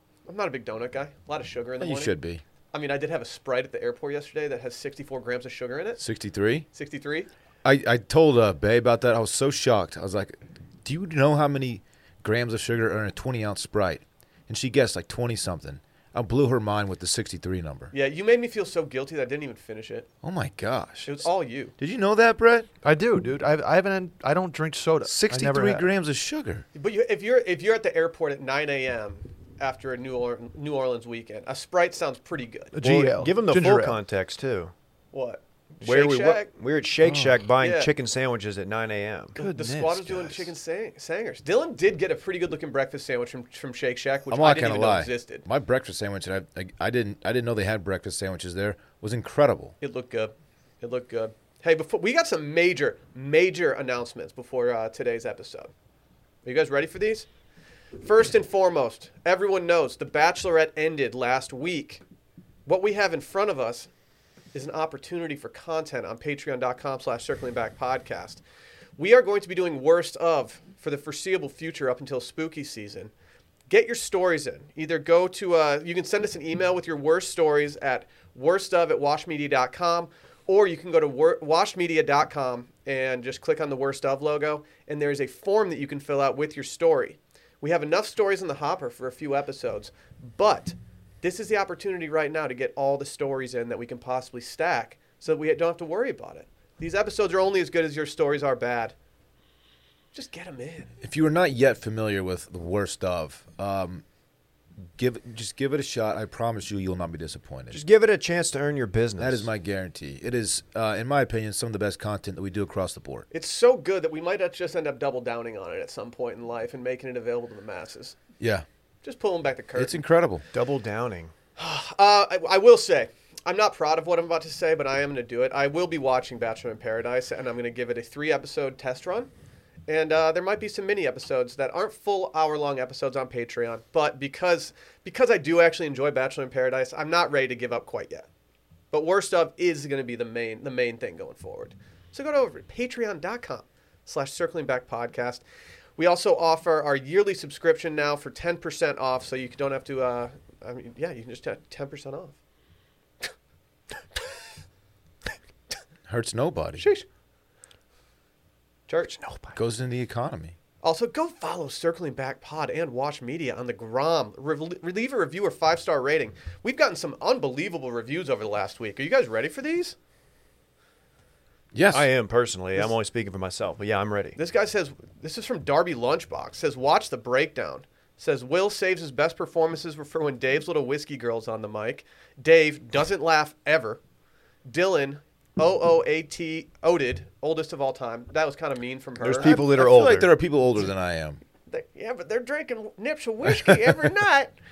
I'm not a big donut guy. A lot of sugar in the Oh, You morning. should be. I mean, I did have a Sprite at the airport yesterday that has 64 grams of sugar in it. 63? 63. I, I told uh, Bay about that. I was so shocked. I was like, do you know how many grams of sugar are in a 20 ounce Sprite? And she guessed like 20 something. I blew her mind with the 63 number. Yeah, you made me feel so guilty that I didn't even finish it. Oh my gosh. It was all you. Did you know that, Brett? I do, dude. I, I haven't. I don't drink soda. I never 63 have. grams of sugar. But you, if you're if you're at the airport at 9 a.m. after a New, or- New Orleans weekend, a Sprite sounds pretty A good. Well, GL. give him the ginger full ale. context too. What? Where Shake we, Shack? we were at Oh, Shake Shack buying Yeah. chicken sandwiches at 9 a.m. The- Goodness, the squad was doing guys. chicken sang- sangers. Dylan did get a pretty good looking breakfast sandwich from, from Shake Shack, which I'm I not didn't gonna even lie. know existed. My breakfast sandwich, and I, I, I didn't, I didn't know they had breakfast sandwiches there. Was incredible. It looked good. It looked good. Hey, before we got some major, major announcements before uh, today's episode. Are you guys ready for these? First and foremost, everyone knows The Bachelorette ended last week. What we have in front of us is an opportunity for content on patreon.com slash circling back podcast. We are going to be doing worst of for the foreseeable future up until spooky season. Get your stories in. Either go to, uh, you can send us an email with your worst stories at worstof at washmedia.com, or you can go to wor- washmedia.com and just click on the worst of logo, and there is a form that you can fill out with your story. We have enough stories in the hopper for a few episodes, but this is the opportunity right now to get all the stories in that we can possibly stack so that we don't have to worry about it. These episodes are only as good as your stories are bad. Just get them in. If you are not yet familiar with the worst of, um, give just give it a shot. I promise you, you'll not be disappointed. Just give it a chance to earn your business. that is my guarantee. It is, uh, in my opinion, some of the best content that we do across the board. It's so good that we might not just end up double downing on it at some point in life and making it available to the masses. Yeah, Just pulling back the curtain. it's incredible. double downing. Uh, I, I will say, I'm not proud of what I'm about to say, but I am going to do it. I will be watching Bachelor in Paradise, and I'm going to give it a three episode test run. And uh, there might be some mini episodes that aren't full hour long episodes on Patreon, but because because I do actually enjoy Bachelor in Paradise, I'm not ready to give up quite yet. But worst of is going to be the main the main thing going forward. So go to over to patreon.com slash circling back podcast. We also offer our yearly subscription now for 10% off. So you don't have to, uh, I mean, yeah, you can just have 10% off. Hurts nobody. Sheesh. Church. Goes into the economy. Also, go follow Circling Back Pod and Watch Media on the Grom. Rev- leave a review or five star rating. We've gotten some unbelievable reviews over the last week. Are you guys ready for these? Yes, I am personally. I'm only speaking for myself, but yeah, I'm ready. This guy says this is from Darby Lunchbox. Says watch the breakdown. Says Will saves his best performances for when Dave's little whiskey girl's on the mic. Dave doesn't laugh ever. Dylan, O O A T Oded, oldest of all time. That was kind of mean from her. There's people that I are feel older. like there are people older than I am. They- yeah, but they're drinking nips of whiskey every night.